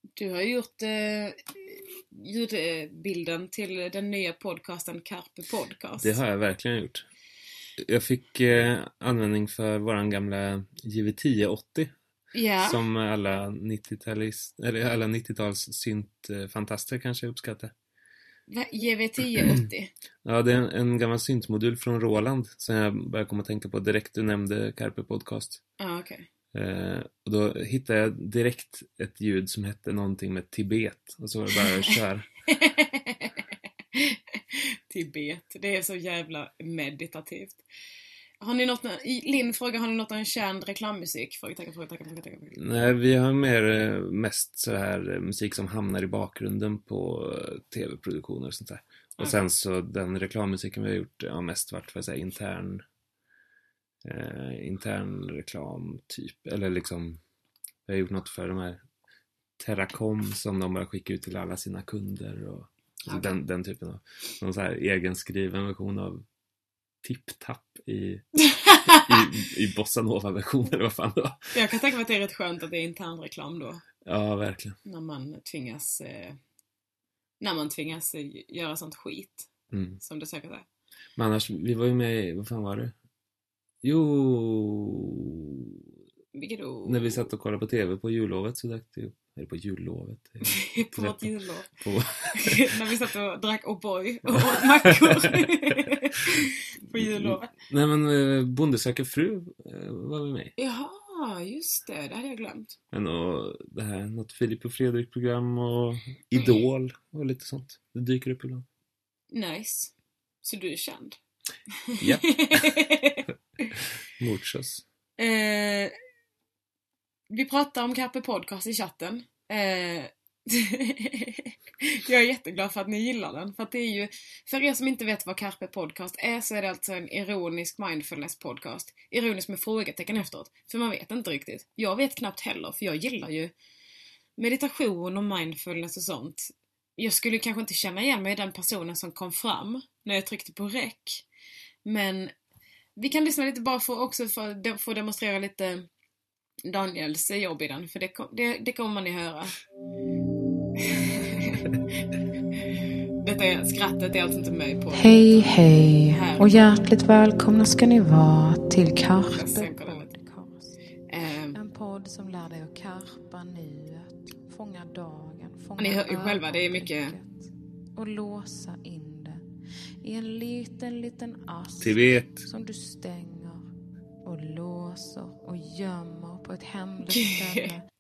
Du har gjort eh, ljudbilden till den nya podcasten Carpe Podcast. Det har jag verkligen gjort. Jag fick eh, användning för våran gamla JV1080 Ja. som alla 90-talist, eller alla 90-tals syntfantaster kanske uppskattar. Va? GV1080. Ja, det är en, en gammal syntmodul från Roland som jag började komma att tänka på direkt du nämnde Carpe Podcast. Ja, okej. Eh, och då hittade jag direkt ett ljud som hette någonting med Tibet och så var det bara köra. Tibet. Det är så jävla meditativt. Har ni något, Linn frågar, har ni något en känd reklammusik? Frågetecken, frågetecken. frågetecken. Nej, vi har mer eh, mest så här eh, musik som hamnar i bakgrunden på eh, tv-produktioner och sånt där. Och Okej. sen så den reklammusiken vi har gjort har mest varit för att säga intern eh, intern reklam typ. Eller liksom vi har gjort något för de här Terracom som de bara skickar ut till alla sina kunder och Okej. den, den typen av någon så här egenskriven version av Tipp-Tapp i, i, i bossanova-version eller vad fan det var. Jag kan tänka mig att det är rätt skönt att det är intern reklam då. Ja, verkligen. När man tvingas eh, när man tvingas eh, göra sånt skit. Mm. Som det säkert är. Men annars, vi var ju med i, vad fan var det? Jo... Vilket då? När vi satt och kollade på TV på jullovet så drack det Eller på jullovet? på vårt jullov. På, när vi satt och drack O'boy och åt mackor. på jullovet. nej men eh, Bonde söker fru eh, var vi med. Jaha, just det. Det hade jag glömt. Men och det här, något Filip och Fredrik-program och Idol och lite sånt. Det dyker upp ibland. Nice. Så du är känd? Ja. Morsos. eh, vi pratar om Carpe Podcast i chatten. Eh, jag är jätteglad för att ni gillar den. För att det är ju, för er som inte vet vad Carpe Podcast är så är det alltså en ironisk mindfulness podcast. Ironisk med frågetecken efteråt. För man vet inte riktigt. Jag vet knappt heller för jag gillar ju meditation och mindfulness och sånt. Jag skulle kanske inte känna igen mig i den personen som kom fram när jag tryckte på rec. Men vi kan lyssna lite bara för också för att få demonstrera lite Daniels jobb i den, för det, det, det kommer man ju höra. Detta är, skrattet är alltså inte med på... Hej hej Här. och hjärtligt välkomna ska ni vara till lite. Podcast. Ehm, En podd som lär dig att karpa nuet, fånga dagen, fånga Ni hör ju själva, det är mycket- Och låsa in det i en liten, liten ask Tibet. som du stänger och låser och gömmer på ett hemligt ställe.